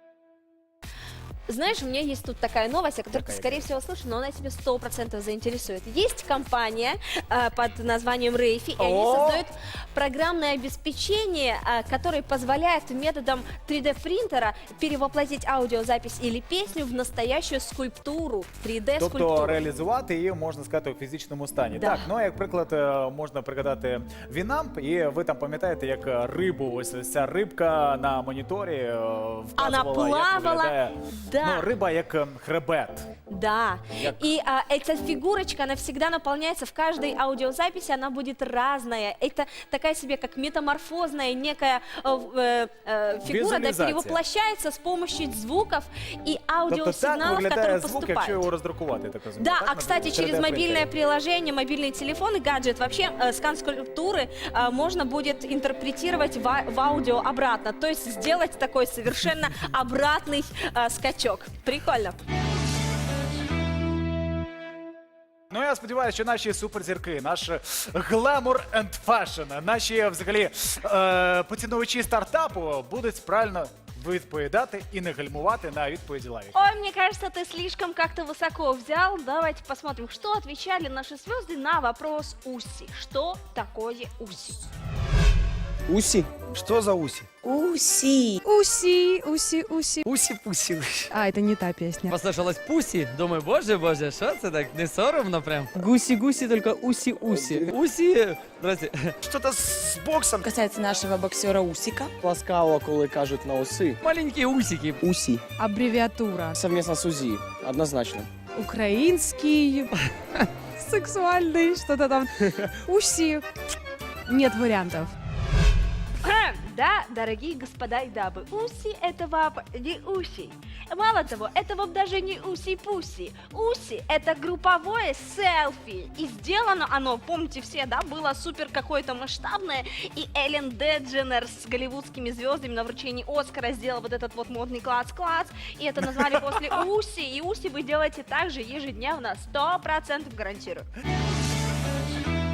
Знаешь, у меня есть тут такая новость, о которой, ты, скорее всего, слышал, но она тебе сто процентов заинтересует. Есть компания э, под названием Рейфи, и они создают программное обеспечение, э, которое позволяет методом 3D принтера перевоплотить аудиозапись или песню в настоящую скульптуру. 3D Тобто скульптуру. реалізувати її можна сказати у фізичному стані. Да. Так, ну а як приклад э, е, можна пригадати э, Вінамп, і ви там помните, як е, э, рибу, ось ця на мониторе е, Она плавала. Да, ну, риба як хребет. Да. Як? И а, эта фигурочка, она всегда наполняется в каждой аудиозаписи, она будет разная. Это такая себе как метаморфозная некая э, э, э, фигура, да, Візуалізація. перевоплощается с помощью звуков и так аудиосигналов, виглядає которые звук, а поступают. якщо його роздрукувати, я так розумію. Да, так, а кстати, 3D через мобильное приложение, мобильный телефон и гаджет вообще э, скан скульптуры э, можно будет интерпретировать в, а, в аудио обратно. То есть сделать такой совершенно обратный э, скачок. Прикольно. Ну я сподіваюся, що наші суперзірки, наш гламур енд фешн, наші взагалі е, поціновичі стартапу будуть правильно відповідати и не гальмувати на відповіді лайф. Ой, мне кажется, ты слишком как-то высоко взял. Давайте посмотрим, что отвечали наши звезды на вопрос Уси. Что такое Уси? Уси? Что за уси? Уси. Уси, уси, уси. Уси-пуси. А, это не та песня. Послышалось пуси. Думаю, боже, боже, что это так? Не соромно прям. Гуси-гуси, только уси-уси. Уси, здрасте. Что-то с боксом. Касается нашего боксера Усика. Ласкаво, когда кажут на усы. Маленькие усики. Уси. Аббревиатура. Совместно с УЗИ, однозначно. Украинский. Сексуальный, что-то там. Уси. Нет вариантов. Да, дорогие господа и дамы, уси это вам не уси. Мало того, это вам даже не уси-пуси. Уси это групповое селфи. И сделано оно, помните все, да, было супер какое-то масштабное. И Эллен Дедженер с голливудскими звездами на вручении Оскара сделала вот этот вот модный клац-клац. И это назвали после уси. И уси вы делаете также ежедневно, 100% гарантирую.